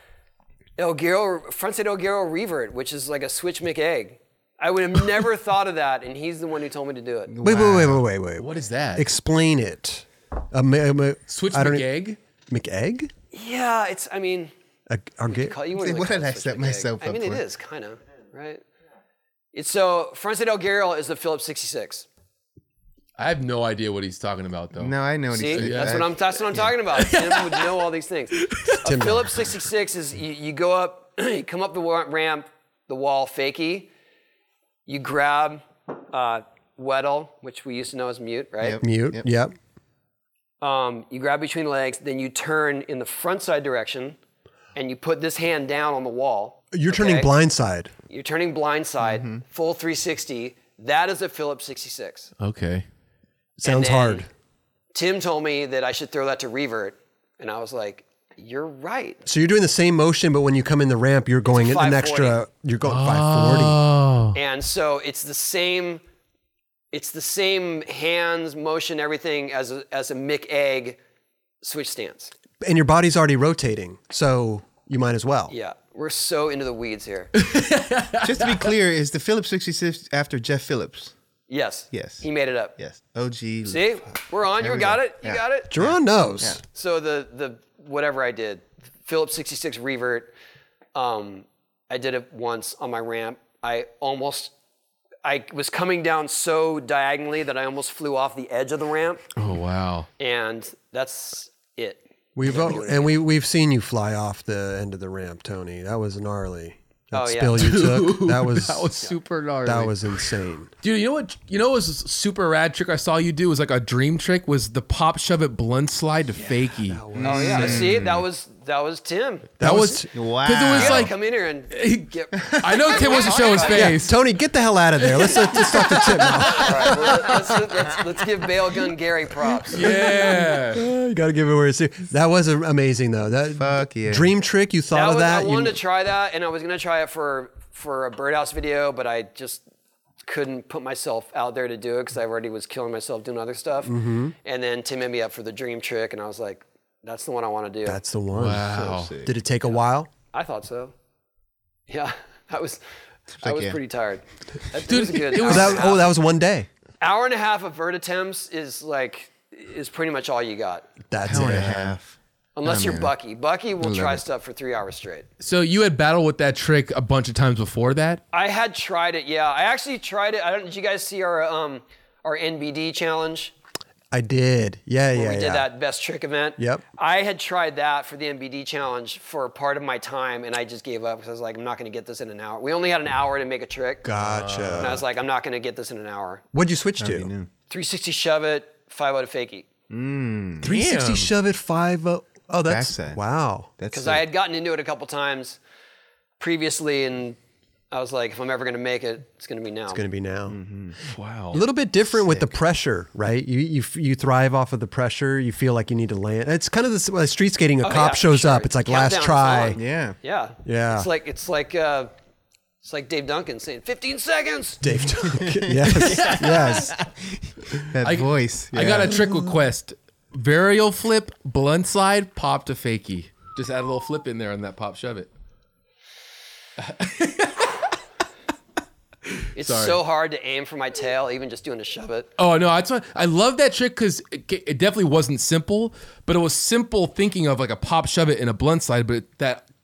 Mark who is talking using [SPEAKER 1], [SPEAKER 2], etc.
[SPEAKER 1] El Giro frontside El Giro revert, which is like a switch McEgg. I would have never thought of that, and he's the one who told me to do it.
[SPEAKER 2] Wait, wait, wait, wait, wait, wait.
[SPEAKER 3] What is that?
[SPEAKER 2] Explain it. A, ma- a, ma-
[SPEAKER 3] Switch
[SPEAKER 2] I don't- e-,
[SPEAKER 3] McGeg?
[SPEAKER 2] McEgg?
[SPEAKER 1] Yeah, it's I mean,
[SPEAKER 2] A, a ga-
[SPEAKER 1] call you wouldn't
[SPEAKER 4] What
[SPEAKER 1] really
[SPEAKER 4] did
[SPEAKER 1] call it
[SPEAKER 4] I
[SPEAKER 1] switch
[SPEAKER 4] set
[SPEAKER 1] McEgg.
[SPEAKER 4] myself
[SPEAKER 1] I
[SPEAKER 4] up
[SPEAKER 1] mean,
[SPEAKER 4] for?
[SPEAKER 1] it is kind of right. It's so frontside El Giro is the Phillips 66.
[SPEAKER 3] I have no idea what he's talking about though.
[SPEAKER 4] No, I know what
[SPEAKER 1] See,
[SPEAKER 4] he's saying.
[SPEAKER 1] that's what I'm. That's what I'm talking about. Tim would know all these things. A Phillips 66 is you, you go up, you come up the wa- ramp, the wall, fakie. You grab uh, Weddle, which we used to know as mute, right?
[SPEAKER 4] Yep.
[SPEAKER 2] mute. Yep.
[SPEAKER 4] Yep.
[SPEAKER 1] Um, you grab between legs, then you turn in the front side direction, and you put this hand down on the wall.
[SPEAKER 2] You're turning
[SPEAKER 1] Okay.
[SPEAKER 2] blindside.
[SPEAKER 1] You're turning blindside,
[SPEAKER 4] Mm-hmm.
[SPEAKER 1] full 360. That is a Phillips 66.
[SPEAKER 3] Okay.
[SPEAKER 2] Sounds
[SPEAKER 1] then-
[SPEAKER 2] hard.
[SPEAKER 1] Tim told me that I should throw that to revert, and I was like, "You're right."
[SPEAKER 2] So you're doing the same motion, but when you come in the ramp, you're going an
[SPEAKER 1] 540.
[SPEAKER 2] extra. You're going
[SPEAKER 3] Ah.
[SPEAKER 2] 540.
[SPEAKER 3] Oh.
[SPEAKER 1] And so it's the same, it's the same hands, motion, everything as a, as a Mick Egg switch stance.
[SPEAKER 2] and your body's already rotating, so you might as well.
[SPEAKER 1] Yeah, we're so into the weeds here.
[SPEAKER 4] Just to be clear, is the Phillips 66 after Jeff Phillips?
[SPEAKER 1] Yes.
[SPEAKER 4] Yes.
[SPEAKER 1] He made it up.
[SPEAKER 4] Yes. OG.
[SPEAKER 1] See, we're on. You
[SPEAKER 4] we
[SPEAKER 1] got
[SPEAKER 4] go.
[SPEAKER 1] it. You
[SPEAKER 4] Yeah.
[SPEAKER 1] got it.
[SPEAKER 2] Jerron knows.
[SPEAKER 1] So the the whatever I did, Phillips 66 revert. Um, I did it once on my ramp. I almost, I was coming down so diagonally that I almost flew off the edge of the ramp,
[SPEAKER 3] Oh wow.
[SPEAKER 1] and that's it.
[SPEAKER 2] We've and we we've seen you fly off the end of the ramp, Tony. That was gnarly. That
[SPEAKER 1] Oh, yeah.
[SPEAKER 2] spill you took. That was
[SPEAKER 3] That was super gnarly.
[SPEAKER 2] that was insane.
[SPEAKER 3] Dude, you know what? You know what was a super rad trick I saw you do was like a dream trick was the pop shove it blunt slide to fakie. That was,
[SPEAKER 1] Oh yeah, see, that was that was Tim.
[SPEAKER 2] That was-
[SPEAKER 3] was
[SPEAKER 4] Wow.
[SPEAKER 3] Because it was
[SPEAKER 1] Yeah,
[SPEAKER 3] like
[SPEAKER 1] come in here and get. All
[SPEAKER 3] I know Tim wants to show his
[SPEAKER 2] Yeah,
[SPEAKER 3] face.
[SPEAKER 2] Tony, get the hell out of there. Let's let, let's talk to Chip. Now.
[SPEAKER 1] right, well, let's, let's, let's give Bail Gun Gary props.
[SPEAKER 3] Yeah.
[SPEAKER 2] you gotta give it where it's due. That was a- amazing though. That
[SPEAKER 4] Fuck yeah.
[SPEAKER 2] dream trick. You
[SPEAKER 1] That
[SPEAKER 2] thought of
[SPEAKER 1] was-
[SPEAKER 2] that.
[SPEAKER 1] I
[SPEAKER 2] You-
[SPEAKER 1] wanted to try that, and I was gonna try it for for a birdhouse video, but I just couldn't put myself out there to do it because I already was killing myself doing other stuff.
[SPEAKER 2] Mm-hmm.
[SPEAKER 1] And then Tim hit me up for the dream trick, and I was like, "That's the one I want to do."
[SPEAKER 2] That's the one.
[SPEAKER 3] Wow.
[SPEAKER 2] Did it take a while?
[SPEAKER 1] I thought so. Yeah, I was. I
[SPEAKER 4] like,
[SPEAKER 1] was
[SPEAKER 4] yeah.
[SPEAKER 1] pretty tired. That, Dude, was a good.
[SPEAKER 3] it
[SPEAKER 1] hour
[SPEAKER 2] Was
[SPEAKER 1] and a
[SPEAKER 2] that, oh, that was one day.
[SPEAKER 1] hour and a half of vert attempts is like is pretty much all you got
[SPEAKER 2] That's
[SPEAKER 4] Hour and a
[SPEAKER 2] it.
[SPEAKER 4] half.
[SPEAKER 1] unless
[SPEAKER 4] Oh,
[SPEAKER 1] you're
[SPEAKER 4] man.
[SPEAKER 1] bucky bucky will try stuff for three hours straight
[SPEAKER 3] So you had battled with that trick a bunch of times before that.
[SPEAKER 1] i had tried it yeah i actually tried it i don't did you guys see our um our nbd challenge
[SPEAKER 2] I did. Yeah, yeah,
[SPEAKER 1] we did
[SPEAKER 2] yeah.
[SPEAKER 1] that best trick event
[SPEAKER 2] Yep.
[SPEAKER 1] i had tried that for the nbd challenge for part of my time and i just gave up because i was like i'm not going to get this in an hour we only had an hour to make a trick and i
[SPEAKER 2] Gotcha.
[SPEAKER 1] was like i'm not going to get this in an hour
[SPEAKER 2] What'd you switch to?
[SPEAKER 1] 360 shove it 5 out of fakie
[SPEAKER 2] Three sixty
[SPEAKER 3] Damn.
[SPEAKER 2] shove it five. Oh, oh that's
[SPEAKER 4] Backside.
[SPEAKER 2] wow.
[SPEAKER 4] That's
[SPEAKER 1] because
[SPEAKER 4] it.
[SPEAKER 1] I had gotten into it a couple times previously, and I was like, if I'm ever gonna make it, it's gonna be now.
[SPEAKER 2] It's gonna be now.
[SPEAKER 3] Wow.
[SPEAKER 2] A little bit different with the pressure, right? You, you f- you thrive off of the pressure. You feel like you need to land. It's kind of this well, street skating. A
[SPEAKER 1] Oh, yeah,
[SPEAKER 2] cop
[SPEAKER 1] for
[SPEAKER 2] shows
[SPEAKER 1] sure.
[SPEAKER 2] up. It's like last
[SPEAKER 1] Countdown's
[SPEAKER 2] try.
[SPEAKER 1] on.
[SPEAKER 4] Yeah.
[SPEAKER 1] yeah,
[SPEAKER 2] Yeah.
[SPEAKER 1] It's like it's like uh, it's like Dave Duncan saying 15 seconds.
[SPEAKER 2] Dave Duncan. yes, yes.
[SPEAKER 4] That voice.
[SPEAKER 3] I got
[SPEAKER 4] yeah.
[SPEAKER 3] a trick request. Varial flip, blunt slide, pop to fakie. Just add a little flip in there on that pop shove it.
[SPEAKER 1] It's so hard to aim for my tail, even just doing a shove it.
[SPEAKER 3] Oh no, that's what, I love that trick because it, ca- it definitely wasn't simple, but it was simple thinking of like a pop shove it and a blunt slide, but that